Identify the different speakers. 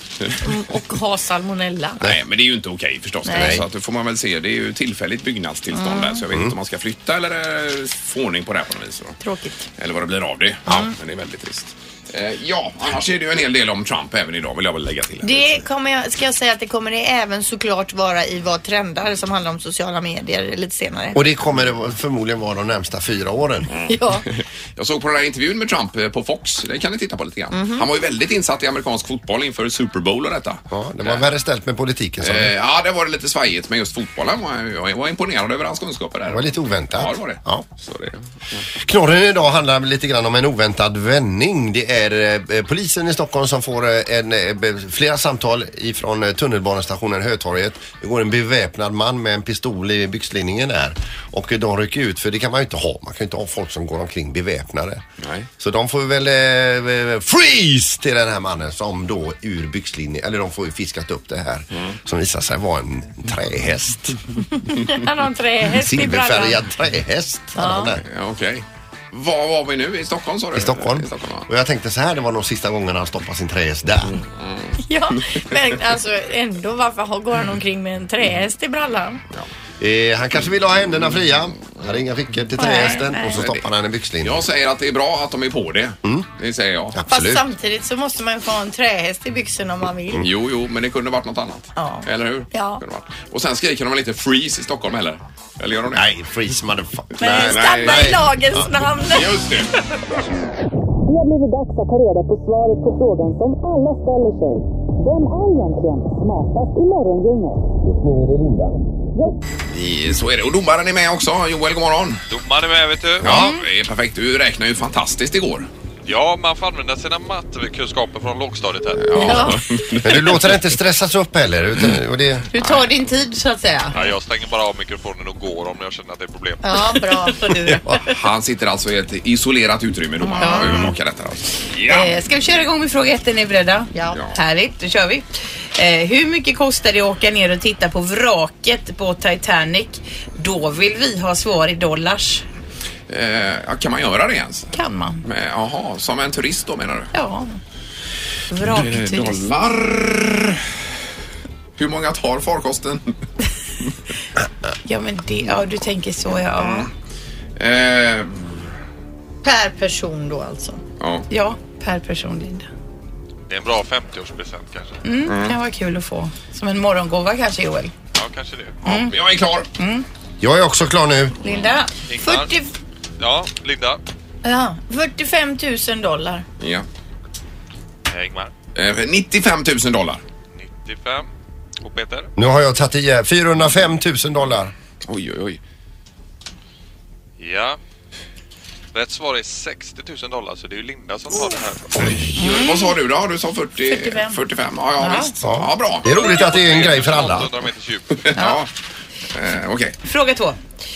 Speaker 1: Och ha salmonella.
Speaker 2: Nej, men det är ju inte okej förstås.
Speaker 1: Nej.
Speaker 2: Så att det får man väl se. Det är ju tillfälligt byggnadstillstånd
Speaker 3: Mm.
Speaker 2: där så jag vet inte om man ska flytta eller eh, få ordning på det här på något vis. då.
Speaker 1: Tråkigt.
Speaker 2: Eller vad det blir av det. Ja, men det är väldigt trist. Eh, ja, annars är det ju en hel del om Trump även idag vill jag väl lägga till. här.
Speaker 1: Det kommer jag, ska jag säga att det kommer det även såklart vara i Vad trendar som handlar om sociala medier lite senare.
Speaker 3: Och det kommer det förmodligen vara de närmsta fyra åren.
Speaker 2: Mm.
Speaker 1: Ja,
Speaker 2: Jag såg på den här intervjun med Trump eh, på Fox. Det kan ni titta på lite grann.
Speaker 3: Mhm.
Speaker 2: Han var ju väldigt insatt i amerikansk fotboll inför Super Bowl och detta.
Speaker 3: Ja, det var värre ställt med politiken. sa
Speaker 2: Eh,
Speaker 3: du.
Speaker 2: ja, det var det lite svajigt, men just fotbollen var jag, jag var imponerad över hans kunskaper där.
Speaker 3: Det var lite oväntat.
Speaker 2: Ja, det var det.
Speaker 3: Ja.
Speaker 2: Så det
Speaker 3: Knorren idag handlar lite grann om en oväntad vändning. Det är eh, polisen i Stockholm som får eh, en, eh, be- flera samtal ifrån eh, tunnelbanestationen Hötorget. Det går en beväpnad man med en pistol i byxlinningen där och eh, de rycker ut för det kan man ju inte ha. Man kan ju inte ha folk som går omkring beväpnade.
Speaker 2: Nej.
Speaker 3: Så de får väl eh, eh, freeze till den här mannen som då ur byxlinjen, eller de får ju fiskat upp det här
Speaker 2: Mm.
Speaker 3: som visar sig vara en trähäst.
Speaker 1: han har en trähäst i brallan.
Speaker 3: Silverfärgad trähäst. hade han där.
Speaker 2: Ja, Okej. Var var vi nu? I Stockholm sa du?
Speaker 3: I Stockholm.
Speaker 2: I Stockholm ja.
Speaker 3: Och jag tänkte så här, det var nog sista gången han stoppade sin trähäst där.
Speaker 1: Ja, men alltså ändå varför har- går han omkring med en trähäst i brallan?
Speaker 3: Eh, han kanske ville ha händerna fria. Han hade inga fickor till trähästen
Speaker 1: nej.
Speaker 3: och så stoppade han en byxlinje.
Speaker 2: Jag säger att det är bra att de är på det. Det säger jag.
Speaker 1: Fast
Speaker 3: Absolut.
Speaker 1: samtidigt så måste man ju få ha en trähäst i byxorna om man vill.
Speaker 2: Jo, jo, men det kunde varit något annat.
Speaker 1: Ja.
Speaker 2: Eller hur?
Speaker 1: Ja.
Speaker 2: Kunde varit. Och sen skriker de väl inte freeze i Stockholm heller? Eller gör de det?
Speaker 3: Nej, freeze motherfucker.
Speaker 1: Men
Speaker 2: Nej, nej,
Speaker 1: stanna
Speaker 2: nej.
Speaker 1: i lagens namn!
Speaker 2: Just det.
Speaker 4: Det har blivit dags att ta reda på svaret på frågan som alla ställer sig. Vem är egentligen smartast i morgongänget?
Speaker 2: I- Så är det. Och domaren är med också. Joel, god morgon.
Speaker 5: Domaren är med, vet du.
Speaker 2: Ja, det är perfekt. Du räknade ju fantastiskt igår.
Speaker 5: Ja, man får använda sina mattekunskaper från lågstadiet här.
Speaker 1: Ja,
Speaker 3: Men du låter det inte stressas upp heller. Utan,
Speaker 2: Mm.
Speaker 3: och det,
Speaker 1: du tar din tid så att säga.
Speaker 5: Ja, jag stänger bara av mikrofonen och går om jag känner att det är problem.
Speaker 1: Ja, bra för du.
Speaker 2: Han sitter alltså i ett isolerat utrymme, domaren, och övervakar detta. Alltså.
Speaker 6: Eh, Ska vi köra igång med fråga ett? Är ni beredda?
Speaker 1: Ja.
Speaker 6: Härligt, då kör vi. Eh, hur mycket kostar det att åka ner och titta på vraket på Titanic? Då vill vi ha svar i dollars.
Speaker 2: Eh, ja, kan man göra det ens?
Speaker 6: Kan man?
Speaker 2: Men, Jaha, som en turist då menar du?
Speaker 6: Ja.
Speaker 2: Eh,
Speaker 6: Vrakturist.
Speaker 2: Dollar. Hur många tar farkosten?
Speaker 6: Ja, men det, ja, du tänker så ja.
Speaker 2: Eh,
Speaker 1: Per person då alltså.
Speaker 2: ja.
Speaker 6: Ja, per person Linda.
Speaker 5: Det är en bra 50-årspresent kanske.
Speaker 6: Mm, Kan vara kul att få. Som en morgongåva kanske Joel. Mm.
Speaker 5: Ja, kanske det.
Speaker 2: Ja, Jag är klar.
Speaker 3: jag är också klar nu.
Speaker 6: Linda?
Speaker 5: Ingmar?
Speaker 1: 40,
Speaker 5: Ja, Linda.
Speaker 1: ja, 45 000 dollar.
Speaker 2: Ja.
Speaker 5: Eh, Ingmar.
Speaker 2: Eh, 95 000 dollar.
Speaker 5: 95. Och Peter.
Speaker 3: Nu har jag tagit igen 405 000 dollar.
Speaker 2: Oj, oj, oj.
Speaker 5: Ja. Rätt svar är 60 000 dollar, så det är ju Linda som tar det här.
Speaker 2: Vad sa du då? Du sa 40,
Speaker 1: 45.
Speaker 2: 45. Ja, ja, visst. Ja, bra.
Speaker 3: Det är roligt att det är en grej för alla.
Speaker 5: 800 meters djup.
Speaker 2: Ja. Eh, Okej.
Speaker 6: Fråga två.